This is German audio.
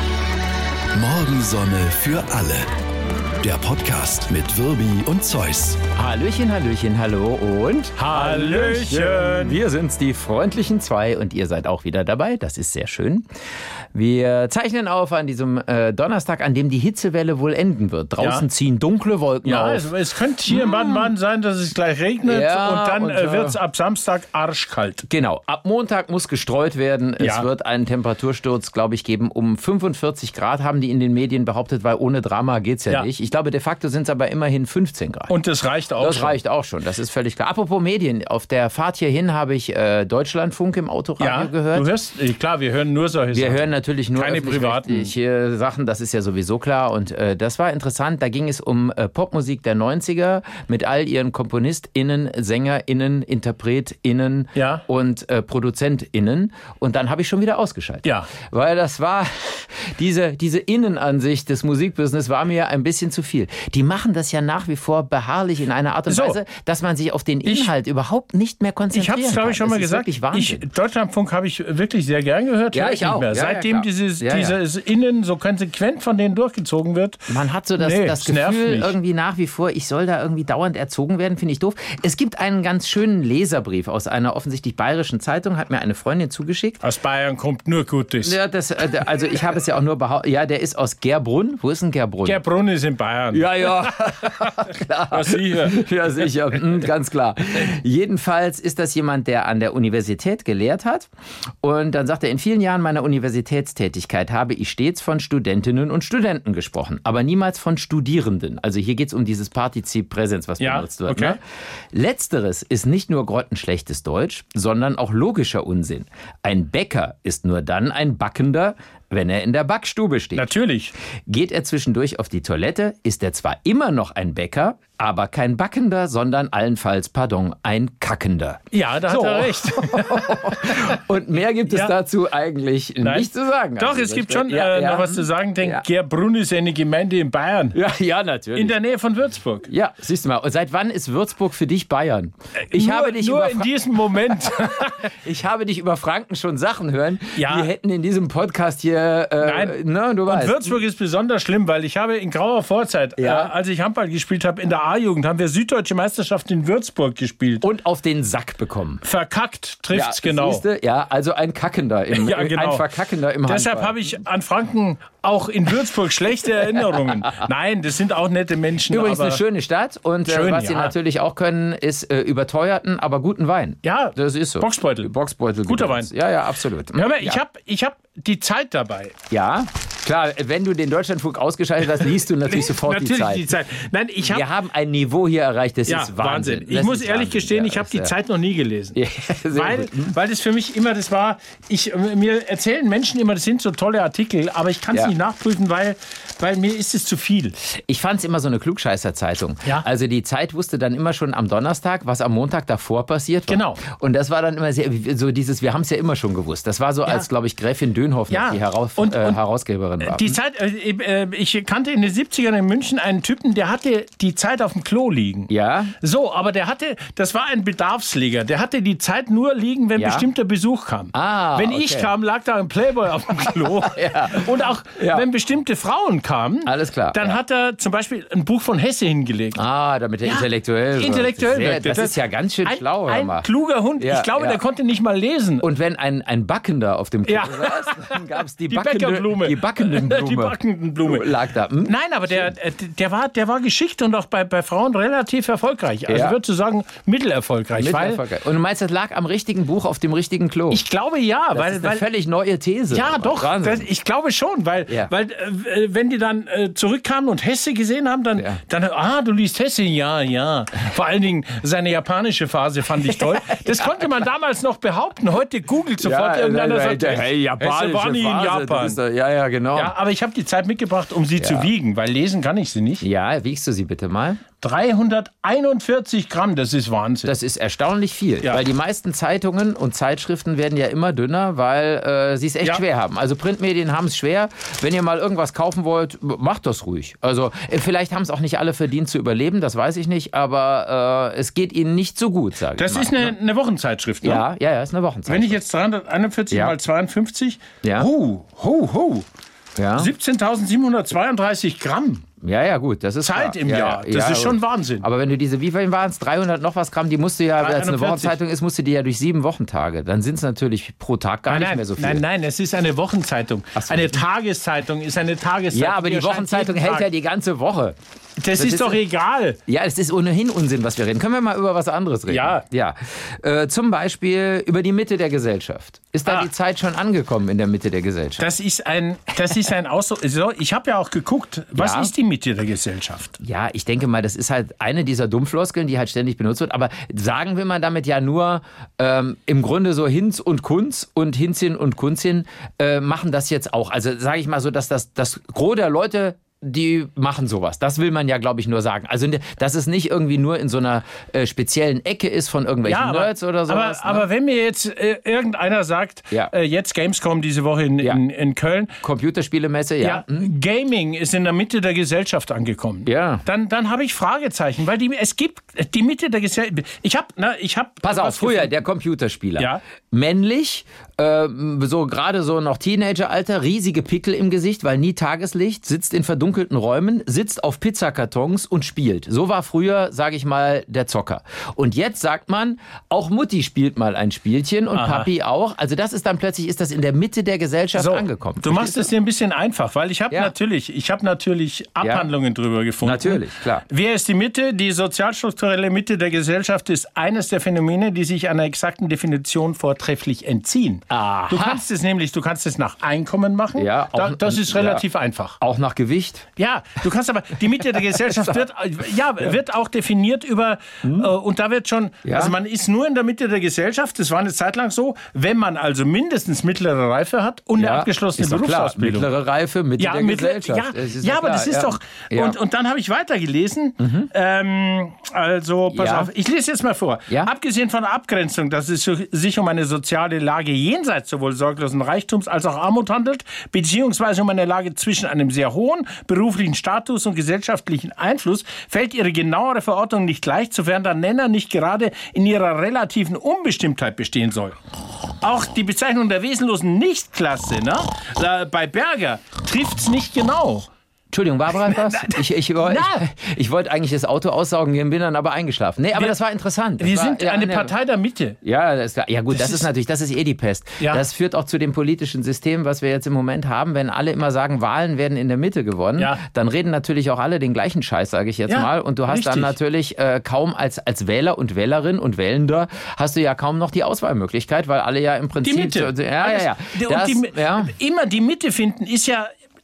Morgensonne für alle. Der Podcast mit Wirbi und Zeus. Hallöchen, Hallöchen, hallo und Hallöchen. Wir sind's, die freundlichen zwei und ihr seid auch wieder dabei. Das ist sehr schön. Wir zeichnen auf an diesem äh, Donnerstag, an dem die Hitzewelle wohl enden wird. Draußen Ja. ziehen dunkle Wolken Ja, also es, auf. es könnte hier in Baden-Baden sein, dass es gleich regnet Ja, und dann und, äh, äh, wird es ab Samstag arschkalt. Genau, ab Montag muss gestreut werden. Es Ja. wird einen Temperatursturz, glaube ich, geben. Um 45 Grad haben die in den Medien behauptet, weil ohne Drama geht's ja, Ja. nicht. Ich glaube, de facto sind's aber immerhin 15 Grad. Und das reicht auch. Das schon. reicht auch schon, das ist völlig klar. Apropos Medien, auf der Fahrt hierhin habe ich äh, Deutschlandfunk im Ja, Autoradio du gehört. hörst, äh, klar, wir hören nur solche Wir Sachen. hören natürlich nur Keine öffentlich-rechtliche Sachen, das ist ja sowieso klar. Und äh, das war interessant. Da ging es um äh, Popmusik der 90er mit all ihren KomponistInnen, SängerInnen, InterpretInnen Ja. und äh, ProduzentInnen. Und dann habe ich schon wieder ausgeschaltet. Ja. Weil das war, diese, diese Innenansicht des Musikbusiness war mir ein bisschen zu viel. Die machen das ja nach wie vor beharrlich in einer Art und So. Weise, dass man sich auf den Inhalt überhaupt nicht mehr konzentrieren ich kann. habe es, glaube ich, schon mal Es ist gesagt. wirklich Ich, Wahnsinn. Deutschlandfunk habe ich wirklich sehr gern gehört. Ja, höre ich auch. Nicht mehr. Ja, ja, Seitdem klar. dieses, Ja, ja. dieses Innen so konsequent von denen durchgezogen wird. Man hat so das, Nee, das es nervt Gefühl mich. irgendwie nach wie vor, ich soll da irgendwie dauernd erzogen werden, finde ich doof. Es gibt einen ganz schönen Leserbrief aus einer offensichtlich bayerischen Zeitung, hat mir eine Freundin zugeschickt. Aus Bayern kommt nur Gutes. Ja, das, äh, der- also ich habe es ja auch nur behauptet. Ja, der ist aus Gerbrunn. Wo ist denn Gerbrunn? Der Brunnen ist in Bayern. ja, ja. Ja, sicher. Ja, sicher, mhm, ganz klar. Jedenfalls ist das jemand, der an der Universität gelehrt hat. Und dann sagt er, in vielen Jahren meiner Universitätstätigkeit habe ich stets von Studentinnen und Studenten gesprochen, aber niemals von Studierenden. Also hier geht es um dieses Partizip Präsens, was Ja, benutzt wird. okay. Ne? Letzteres ist nicht nur grottenschlechtes Deutsch, sondern auch logischer Unsinn. Ein Bäcker ist nur dann ein Backender, wenn er in der Backstube steht. Natürlich. Geht er zwischendurch auf die Toilette, ist er zwar immer noch ein Bäcker, aber kein Backender, sondern allenfalls, pardon, ein Kackender. Ja, da So. hat er recht. Und mehr gibt es Ja. dazu eigentlich Nein. nicht zu sagen. Doch, Also, es das- gibt schon ja, äh, ja. noch was zu sagen, denn Ja. Gerbrunn ist eine Gemeinde in Bayern. Ja, ja, natürlich. In der Nähe von Würzburg. ja, siehst du mal. Und seit wann ist Würzburg für dich Bayern? Ich, Äh, nur, habe, dich nur über in Fra- diesem Moment. ich habe dich über Franken schon Sachen hören. Ja. Die hätten in diesem Podcast hier. Äh, Nein. Ne, du weißt. Würzburg ist besonders schlimm, weil ich habe in grauer Vorzeit, Ja. äh, als ich Handball gespielt habe, in der A-Jugend, haben wir Süddeutsche Meisterschaft in Würzburg gespielt. und auf den Sack bekommen. Verkackt trifft's genau. siehste? ja, also ein Kackender im, Ja, genau. ein Verkackender im Deshalb Handball. habe ich an Franken auch in Würzburg schlechte Erinnerungen. Nein, das sind auch nette Menschen. Übrigens Genau, aber eine schöne Stadt und äh, Schön, was sie ja. natürlich auch können, ist äh, überteuerten, aber guten Wein. Ja, das ist so. Bocksbeutel. Boxbeutel. Guter Gedöns. Wein. Ja, ja, absolut. Hör mal, ich habe ich hab die Zeit dabei. Ja, klar, wenn du den Deutschlandfunk ausgeschaltet hast, liest du natürlich sofort Natürlich die Zeit. die Zeit. Nein, ich habe Wir haben ein Niveau hier erreicht, das ja, ist Wahnsinn. Ich Das muss ist ehrlich Wahnsinn. gestehen, Ja, ich habe das die ist, äh, Zeit noch nie gelesen. Ja, sehr weil, gut. Mhm. weil das für mich immer das war, ich, äh, mir erzählen Menschen immer, das sind so tolle Artikel, aber ich kann es Ja. nicht nachprüfen, weil, weil mir ist es zu viel. Ich fand es immer so eine Klugscheißer-Zeitung. Ja. Also die Zeit wusste dann immer schon am Donnerstag, was am Montag davor passiert war. Genau. Und das war dann immer sehr, so dieses, wir haben es ja immer schon gewusst. Das war so, als, glaube ich, Gräfin Dönhoff noch Ja. die Heraus Und- äh, und- Herausgeberin war. Die Zeit, äh, äh, ich kannte in den 70ern in München einen Typen, der hatte die Zeit auf dem Klo liegen. ja, So, aber der hatte, das war ein Bedarfsleger, der hatte die Zeit nur liegen, wenn Ja. bestimmter Besuch kam. Ah, wenn ich okay. kam, lag da ein Playboy auf dem Klo. Und auch Ja. wenn bestimmte Frauen kamen, Alles klar, dann ja. hat er zum Beispiel ein Buch von Hesse hingelegt. Ah, damit er Ja, intellektuell wird. Intellektuell Sehr, wirkte. Das ist ja ganz schön ein, schlau, hör Ein mal. kluger Hund. Ja, ich glaube, ja. der konnte nicht mal lesen. Und wenn ein, ein Backender auf dem Klo Ja. saß, dann gab es die, Die backende, Bäckerblume. Die backenden Blume. Die backenden Blume. Lag da. Hm? Nein, aber der, äh, der, war, der war geschickt und auch bei, bei Frauen relativ erfolgreich. Also Ja. würde ich sagen, mittelerfolgreich. weil Mittelerfolgreich. Und du meinst, das lag am richtigen Buch auf dem richtigen Klo? ich glaube ja, das weil, ist eine weil völlig neue These. Ja, Aber doch. Wahnsinn. Das, ich glaube schon, weil, Ja. weil äh, wenn die dann äh, zurückkamen und Hesse gesehen haben, dann, Ja. dann, ah, du liest Hesse, ja, ja. Vor allen Dingen seine japanische Phase fand ich toll. Das konnte man damals noch behaupten. Heute googelt sofort ja, irgendeiner nein, sagt, nein, hey, Hesse japanische war nie in Phase, du Japan. bist doch- Ja, ja, genau. enorm. Ja, aber ich habe die Zeit mitgebracht, um sie zu wiegen, weil lesen kann ich sie nicht. Ja, wiegst du sie bitte mal? 341 Gramm, das ist Wahnsinn. Das ist erstaunlich viel, Ja. weil die meisten Zeitungen und Zeitschriften werden ja immer dünner, weil äh, sie es echt Ja. schwer haben. Also Printmedien haben es schwer. Wenn ihr mal irgendwas kaufen wollt, m- macht das ruhig. Also äh, vielleicht haben es auch nicht alle verdient zu überleben, das weiß ich nicht, aber äh, es geht ihnen nicht so gut, sage Das ich mal. ist eine, eine Wochenzeitschrift, ne? ja, ja, ja, ist eine Wenn Wochenzeit. ich jetzt 341 Ja. mal 52, Ja. Ah. ho, ho, ho, Ja. 17.732 Gramm. ja, ja, gut, das ist Zeit klar. im ja, Jahr. Ja, Das ja, ist schon gut. Wahnsinn. Aber wenn du diese, wie viel waren es? 300 noch was Gramm, die musst du ja, weil es eine 341. Wochenzeitung ist, musst du die ja durch sieben Wochentage. Dann sind es natürlich pro Tag gar nicht nein, mehr so viel. nein, nein, es ist eine Wochenzeitung. so. Eine Tageszeitung ist eine Tageszeitung. Ja, aber die erscheint Wochenzeitung jeden hält ja Tag. die ganze Woche. Das, ist, ist- doch egal. Ja, es ist ohnehin Unsinn, was wir reden. Können wir mal über was anderes reden? Ja. Ja. Äh, zum Beispiel über die Mitte der Gesellschaft. Ist da Ah. die Zeit schon angekommen in der Mitte der Gesellschaft? Das ist ein, das ist ein Ausdruck. So, ich habe ja auch geguckt, was Ja. ist die Mitte der Gesellschaft? Ja, ich denke mal, das ist halt eine dieser Dummfloskeln, die halt ständig benutzt wird. Aber sagen will man damit ja nur, ähm, im Grunde so Hinz und Kunz und Hinzin und Kunzin äh, machen das jetzt auch. Also sage ich mal so, dass das, das Gros der Leute. Die machen sowas. Das will man ja, glaube ich, nur sagen. Also, dass es nicht irgendwie nur in so einer äh, speziellen Ecke ist von irgendwelchen Nerds oder sowas. ne? Aber, aber wenn mir jetzt äh, irgendeiner sagt, Ja. äh, jetzt Gamescom diese Woche in, Ja. in, in Köln, Computerspielemesse, ja. hm. ja, Gaming ist in der Mitte der Gesellschaft angekommen. Ja. Dann, dann habe ich Fragezeichen, weil die, es gibt die Mitte der Gesellschaft. Ich habe, na, ich habe. Pass auf, früher der Computerspieler. Ja. Männlich, ähm, so gerade so noch Teenageralter, riesige Pickel im Gesicht, weil nie Tageslicht, sitzt in verdunkelten Räumen, sitzt auf Pizzakartons und spielt. So war früher, sage ich mal, der Zocker. Und jetzt sagt man, auch Mutti spielt mal ein Spielchen und Papi auch. Also das ist dann plötzlich, ist das in der Mitte der Gesellschaft so, angekommen. Du machst es dir ein bisschen einfach, weil ich habe Ja. natürlich, ich habe natürlich Abhandlungen drüber gefunden. Natürlich, klar. Wer ist die Mitte? Die sozialstrukturelle Mitte der Gesellschaft ist eines der Phänomene, die sich einer exakten Definition vortrefflich entziehen. Aha. Du kannst es nämlich, du kannst es nach Einkommen machen. Ja, da, auch- das ist ja. relativ einfach. Auch nach Gewicht. Ja, du kannst aber die Mitte der Gesellschaft wird äh, ja wird auch definiert über äh, und da wird schon Hm? Ja. also man ist nur in der Mitte der Gesellschaft. Das war eine Zeit lang so, wenn man also mindestens mittlere Reife hat und eine abgeschlossene ist doch klar. Berufsausbildung. Mittlere Reife, Mitte Ja, der mittel- Gesellschaft. ja, Es ist ja aber klar, das ist ja. doch. Ja. Mhm. Und, und dann habe ich weitergelesen. Ähm, also, pass Ja. auf, ich lese jetzt mal vor. Ja. Abgesehen von der Abgrenzung, dass es sich um eine soziale Lage jenseits sowohl sorglosen Reichtums als auch Armut handelt, beziehungsweise um eine Lage zwischen einem sehr hohen beruflichen Status und gesellschaftlichen Einfluss, fällt ihre genauere Verordnung nicht leicht, sofern der Nenner nicht gerade in ihrer relativen Unbestimmtheit bestehen soll. Auch die Bezeichnung der wesenlosen Nichtklasse, ne? Äh, Bei Berger trifft's nicht genau. Entschuldigung, war bereits was? Ich, ich, woll- Na. ich, ich wollte eigentlich das Auto aussaugen gehen, bin dann aber eingeschlafen. Nee, aber Wir- das war interessant. Das Wir war, sind ja, eine ne- Partei der Mitte. Ja, das, ist- ja gut, das, Das ist, ist- natürlich, das ist eh die Pest. Ja. Das führt auch zu dem politischen System, was wir jetzt im Moment haben. Wenn alle immer sagen, Wahlen werden in der Mitte gewonnen, Ja. dann reden natürlich auch alle den gleichen Scheiß, sage ich jetzt Ja, mal. Und du hast dann richtig. natürlich äh, kaum als, als Wähler und Wählerin und Wählender, hast du ja kaum noch die Auswahlmöglichkeit, weil alle ja im Die Prinzip... Mitte. Ja, ja, ja. Alles- Das, und die, ja. Immer die Mitte finden ist ja,